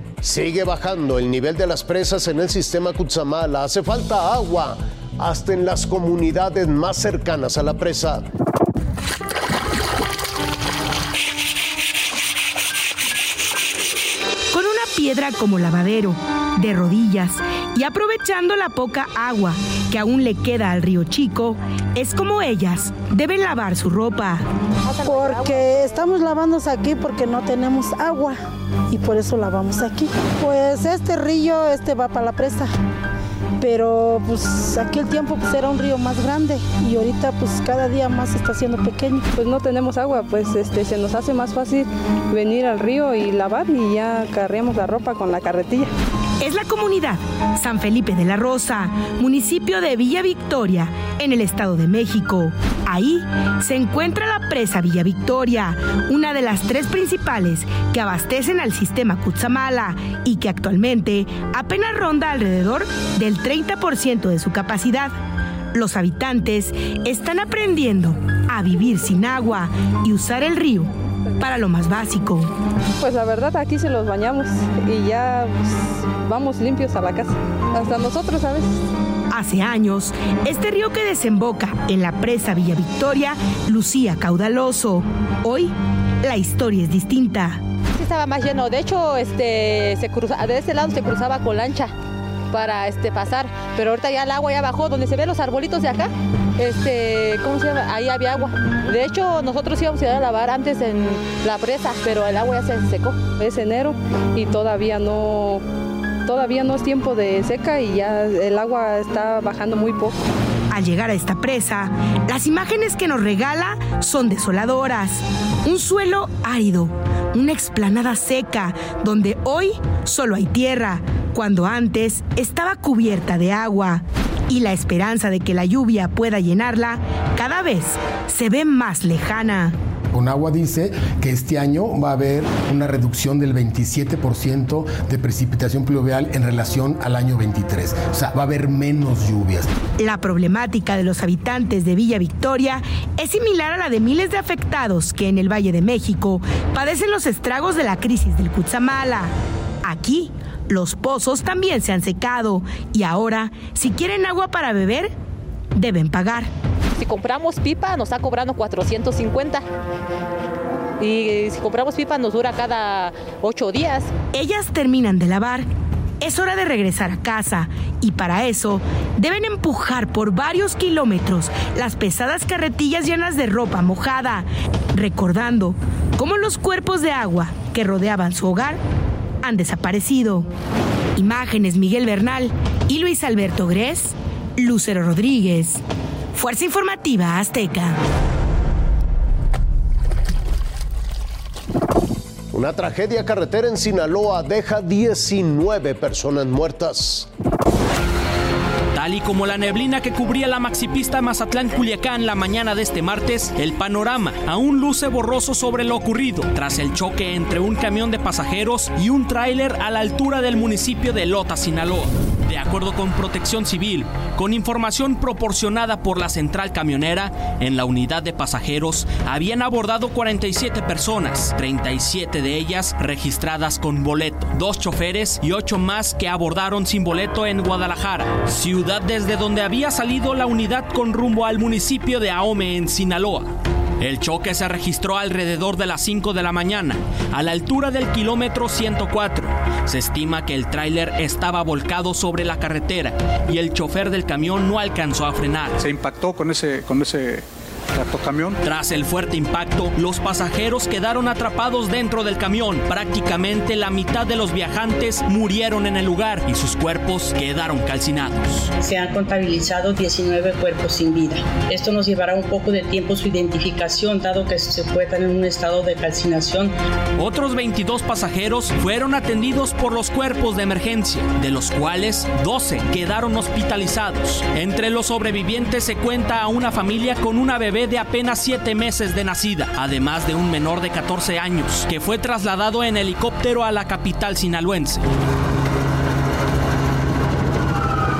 Sigue bajando el nivel de las presas en el sistema Cutzamala. Hace falta agua hasta en las comunidades más cercanas a la presa. Con una piedra como lavadero, de rodillas y aprovechando la poca agua que aún le queda al río Chico, es como ellas deben lavar su ropa. Porque estamos lavándonos aquí porque no tenemos agua y por eso lavamos aquí. Pues este río este va para la presa pero pues aquí el tiempo pues era un río más grande y ahorita pues cada día más está siendo pequeño. Pues no tenemos agua, pues este se nos hace más fácil venir al río y lavar y ya carreamos la ropa con la carretilla. Es la comunidad San Felipe de la Rosa, municipio de Villa Victoria, en el Estado de México. Ahí se encuentra la presa Villa Victoria, una de las tres principales que abastecen al sistema Cutzamala y que actualmente apenas ronda alrededor del 30% de su capacidad. Los habitantes están aprendiendo a vivir sin agua y usar el río para lo más básico. Pues la verdad aquí se los bañamos y ya pues, vamos limpios a la casa. Hasta nosotros a veces. Hace años, este río que desemboca en la presa Villa Victoria lucía caudaloso. Hoy, la historia es distinta. Sí estaba más lleno. De hecho, este, se cruza, de este lado se cruzaba con lancha para este, pasar. Pero ahorita ya el agua ya bajó. Donde se ven los arbolitos de acá, este, ¿cómo se llama? Ahí había agua. De hecho, nosotros íbamos a ir a lavar antes en la presa, pero el agua ya se secó. Es enero y todavía no, todavía no es tiempo de seca y ya el agua está bajando muy poco. Al llegar a esta presa, las imágenes que nos regala son desoladoras. Un suelo árido, una explanada seca, donde hoy solo hay tierra, cuando antes estaba cubierta de agua y la esperanza de que la lluvia pueda llenarla cada vez se ve más lejana. Conagua dice que este año va a haber una reducción del 27% de precipitación pluvial en relación al año 23. O sea, va a haber menos lluvias. La problemática de los habitantes de Villa Victoria es similar a la de miles de afectados que en el Valle de México padecen los estragos de la crisis del Cutzamala. Aquí, los pozos también se han secado y ahora, si quieren agua para beber, deben pagar. Si compramos pipa nos está cobrando 450. Y si compramos pipa nos dura cada ocho días. Ellas terminan de lavar. Es hora de regresar a casa y para eso deben empujar por varios kilómetros las pesadas carretillas llenas de ropa mojada, recordando cómo los cuerpos de agua que rodeaban su hogar han desaparecido. Imágenes Miguel Bernal y Luis Alberto Gres, Lucero Rodríguez. Fuerza Informativa Azteca. Una tragedia carretera en Sinaloa deja 19 personas muertas. Tal y como la neblina que cubría la maxipista Mazatlán-Culiacán la mañana de este martes, el panorama aún luce borroso sobre lo ocurrido tras el choque entre un camión de pasajeros y un tráiler a la altura del municipio de Lota, Sinaloa. De acuerdo con Protección Civil, con información proporcionada por la central camionera, en la unidad de pasajeros habían abordado 47 personas, 37 de ellas registradas con boleto, dos choferes y ocho más que abordaron sin boleto en Guadalajara, ciudad desde donde había salido la unidad con rumbo al municipio de Ahome en Sinaloa. El choque se registró alrededor de las 5 de la mañana, a la altura del kilómetro 104. Se estima que el tráiler estaba volcado sobre la carretera y el chofer del camión no alcanzó a frenar. Se impactó con ese, con ese tractocamión. Tras el fuerte impacto, los pasajeros quedaron atrapados dentro del camión. Prácticamente la mitad de los viajantes murieron en el lugar y sus cuerpos quedaron calcinados. Se han contabilizado 19 cuerpos sin vida. Esto nos llevará un poco de tiempo su identificación, dado que se encuentran en un estado de calcinación. Otros 22 pasajeros fueron atendidos por los cuerpos de emergencia, de los cuales 12 quedaron hospitalizados. Entre los sobrevivientes se cuenta a una familia con una bebé de apenas 7 meses de nacida, además de un menor de 14 años, que fue trasladado en helicóptero a la capital sinaloense.